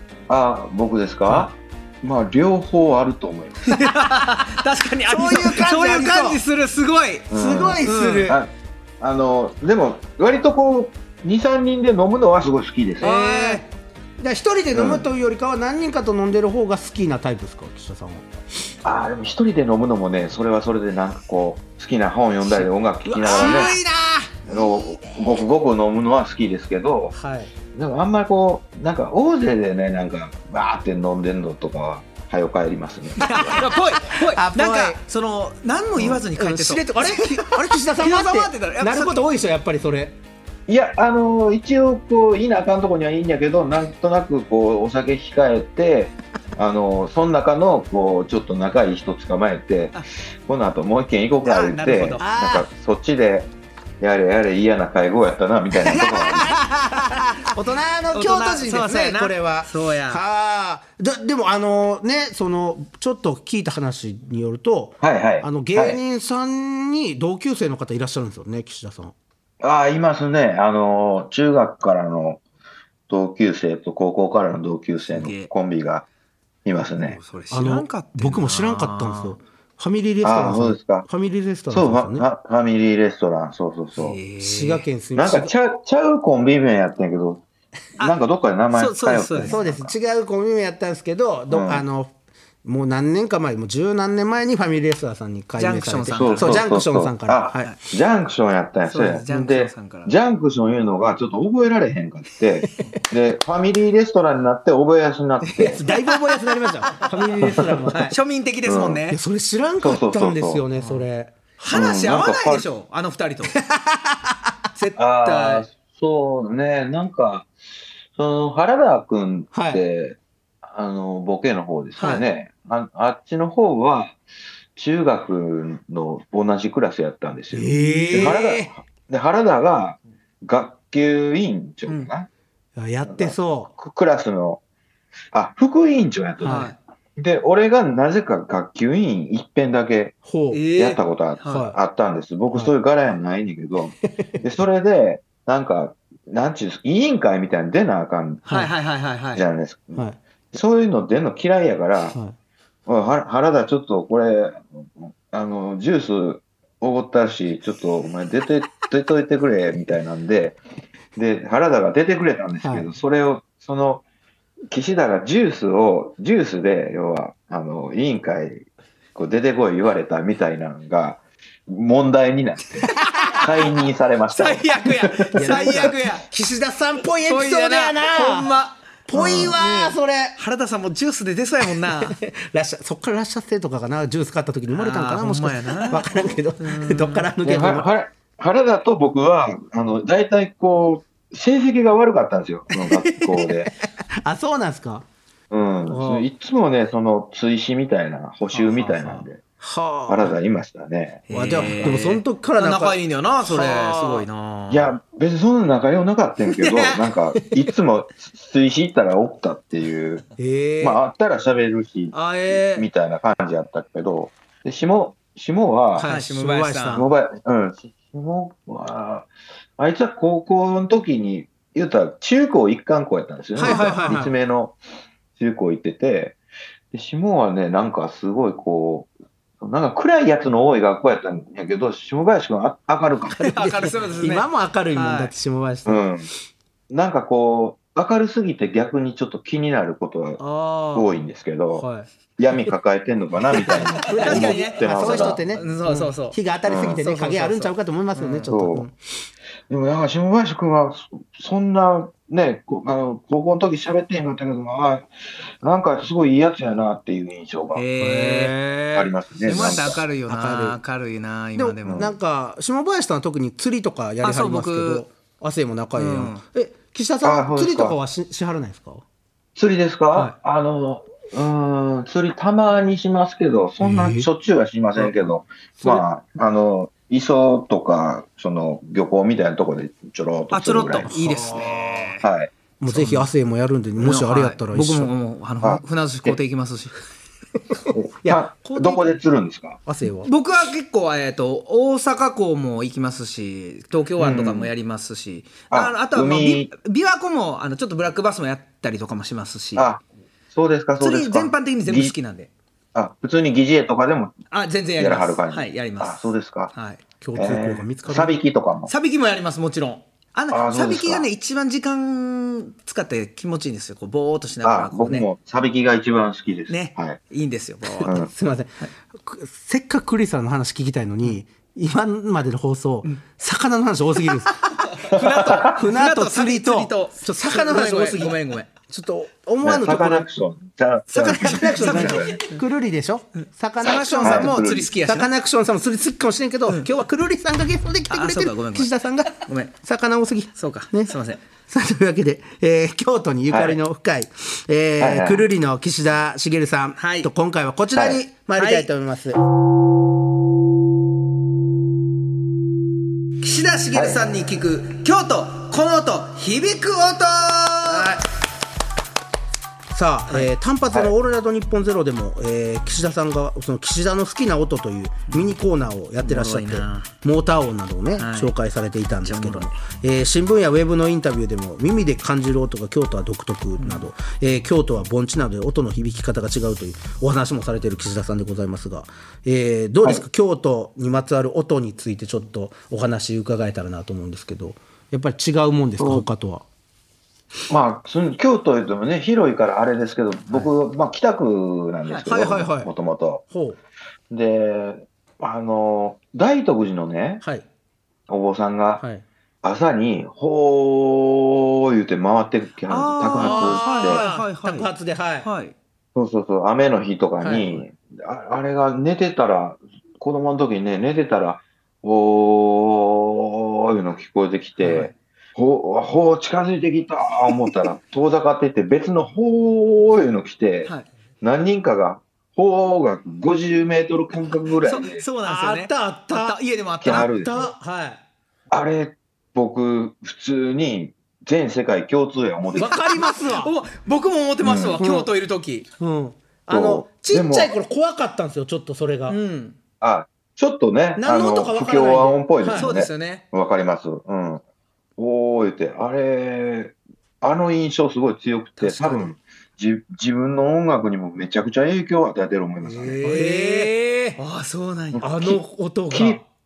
あー僕ですか、はまあ両方あると思います、確かにありそそうういう感じ そういうありそ感うじするすごいうんい する、ああのでも割とこう23人で飲むのはすごい好きですえー、だから一人で飲むというよりかは何人かと飲んでる方が好きなタイプですか岸田さんはあーでも一人で飲むのもねそれはそれでなんかこう好きな本読んだり音楽聴きながらねあのごくごく飲むのは好きですけどはいでもあんまりこうなんか大勢でねなんかバーって飲んでんのとかは早く帰りますねぽいぽいなんぽいかその何も言わずに帰ってそううん知れてあれあれ岸田さんは岸田さんはっってて言ったらやっぱなること多いでしょやっぱりそれいやあの一応こういいなあかんとこにはいいんやけどなんとなくこうお酒控 えてあのその中のこうちょっと仲いい人捕まえてこの後もう一軒行こうか言あっなるてほなどんかそっちでやれやれ嫌な会合やったなみたいなと大 ころ人の大人京都人でそすうそうやねなこれはそうやはあだでもあのねそのちょっと聞いた話によると、はいはいあの芸人さんに同級生の方いらっしゃるんですよね岸田さんああ、いますね。あの、中学からの同級生と高校からの同級生のコンビがいますね。それ知あらのんかった僕も知らんかったんですよファミリーレストランあさんそうですかファミリーレストランそさう、んフですよねァファファミリーレストラン、そうそうそう。滋賀県住なんかちゃうちゃうコンビ名やってんけど、なんかどっかで名前そうそう変えよそうそうです違うコンビ名やったんですけどど、うんあのもう何年か前もう十何年前にファミリーレストランさんに改名されてジャンクションさんそうそうジャンクションさんからあはいジャンクションやったんやそうですジャンクションでさんからジャンクションいうのがちょっと覚えられへんかって、で、ファミリーレストランになって覚えやすになって、だいぶ覚えやすくなりましたよファミリーレストランも、はい、庶民的ですもんいねやそれ知らんかったんですよねそれ話合わないでしょあの二 人と絶ああ対そうね、なんか、その原田君って、はあのボケの方ですよね、あ、あっちの方は、中学の同じクラスやったんですよ。えで原田で原田が学級委員長かな、えやってそククラスの、あ副委員長やったうね、はで、俺がなぜか学級委員一遍だけいほうえやったことあ,、はいあったんです。僕、そういう柄やないねんだけ ど。で、それで、なんか、なんちゅう、委員会みたいに出なあかんはいはいはいはいはいじゃないですか。はいそういうの出んの嫌いやから、はおいは原田、ちょっとこれ、あの、ジュースおごったし、ちょっとお前 出て、出といてくれ、みたいなんで、で、原田が出てくれたんですけど、はそれを、その、岸田がジュースを、ジュースで、要は、あの、委員会、こう出てこい言われたみたいなのが、問題に なって、解任されました。最悪やい最悪や岸田さんっぽいエピソードやなほんまぽいわそれ原田さんもジュースで出そうやもんならっしゃそっかららっしゃってとかかなジュース買った時に生まれたんかあなーもしかしほんまたやらな分からんけど どっから抜けてではもは原田と僕は、あの、大体こう、成績が悪かったんですよ、この学校で。あそうなんですかうん、そのいつもね、その追試みたいな、補修みたいなんで、はあ。原田いましたね。わじゃあでもその時からなんか仲いいんだよなそれすはあごいないや、別にそんな仲良くなかったんやけど、なんか、いつも水死行ったらおったっていう、ええまあ、あったら喋るし、あええみたいな感じやったけど、で、下、下は、はい下下林さんモバイル、うん。下は、あいつは高校の時に、言うたら中高一貫校やったんですよね。はいはいはいはい立命の中高行ってて、で、下はね、なんかすごいこう、なんか暗いやつの多い学校やったんやけど、下林君はあ明るかった。明るそうですね今も明るいもんだって下林さん。うん。なんかこう、明るすぎて逆にちょっと気になることがああ。多いんですけど、はい。闇抱えてんのかなみ たいな確かにね思ってまあまそういうす人がってね。うんそうそうそうん日が当たりすぎてうね、んそうそうそう影あるんちゃうかと思いますよね、ちょっそとううん。でもなんか下林君はそそんなね、こあの高校の時喋ってへんかったけども、あなんかすごいいいやつやなっていう印象がええありますね。下なん林さんか明るいよな明るいな今ででももなんか下林さんは特に釣りとかやりはりますけあそうど僕亜生も仲いいやん、え岸田あさんそうです釣かりとかはししはらないですか釣りですか、はいあの、うーん、釣りたまにしますけど、そんなしょっちゅうはしませんけど、れまあ、あの、磯とか、その漁港みたいなところでちょろっとあちょろっするぐといいですねらい。はい。もうぜひ亜生もやるんでもしあれやったら一僕も緒もうあのはい船寿司工程行きますしいやや、どこで釣るんですか亜生は僕は結構、えっ、と、大阪港も行きますし、東京湾とかもやりますし、うんあのああとは、まあ、海び琵琶湖も、あの、ちょっとブラックバスもやったりとかもしますし、あ、そうですか、そ釣うでりすか。全般的に全部好きなんで。あ、普通に疑似餌とかでもあ、全然ややりらまはるす。感じ。はい、やります。あ、そうですか。はい。共通項が見つかサる、ビキとかも。サビキもやります、もちろん。あの、あそうサでビすかキがね、一番時間使って気持ちいいんですよ。こう、ぼーっとしながらあ、こう僕ね。もサビキが一番好きです。ね、はい。い。いんですよ、ぼーっとうんすいません、くせっかくクリスさんの話聞きたいのに、今までの放送、魚の話多すぎるん です 船と釣りと船とちょっと魚の話多すぎごめんごめん。ちょっと思わねぬサとこカろナクション。じゃあサカナクションうんくるりでしょサカナクションサさんカナクションさんももくるり釣り好きやしサなカナクションさんも釣り好きかもしれんけど、今日はくるりさんがゲストで来てくれあそうてかごめるんごめん岸田さんがごめん魚多すぎそうかすいませんさあというわけで、えー京都にゆかりの深い、えーはいはいくるりの岸田茂さん、はいと今回はこちらはにい参りたいと思います、岸田茂さんに聞く、京都この音響く音、さあ、えー単発の「オールナイトニッポンゼロでも、えー岸田さんがその岸田の好きな音というミニコーナーをやってらっしゃって、おもろいなモーター音などをね、はい紹介されていたんですけどめもっちゃおも、えー新聞やウェブのインタビューでも耳で感じる音が京都は独特など、えー京都は盆地などで音の響き方が違うというお話もされている岸田さんでございますが、えーどうですか、京都にまつわる音についてちょっとお話伺えたらなと思うんですけどやっぱり違うもんですか他とは。まあ、その京都でもね、広いからあれですけど、僕、まあ、北区なんですけどはいはいはい、もともと。ほうで、あの、大徳寺のね、はいお坊さんが、はい朝に、ほー言うて回ってきはる、あーは宅いは発いして、宅発ではいはいそうそうそう、雨の日とかに、ああれが寝てたら、子供の時にね、寝てたら、おーいうの聞こえてきて、ほう、ほう、近づいてきた思っ たら、遠ざかってって、別のほーいうの来て、はい何人かが、ほーが50メートル間隔ぐらいでそ、そうなんですよねあったあった家でもあっ来たはなるでしょ。はいあれ、僕、普通に、全世界共通や思ってわた。かりますわ。お僕も思ってましたわ、京都いる時うん。あの、ちでっもちゃい頃怖かったんですよ、ちょっとそれが。うんあ、ちょっとね、あ何のの音かわ不から協ない和音っぽいですそようでねす。よねわかります。うん。おー言って、あれ、あの印象すごい強くて、多分じ自分の音楽にもめちゃくちゃ影響を与えてると思いますね。ええああそうなんやあの音が。き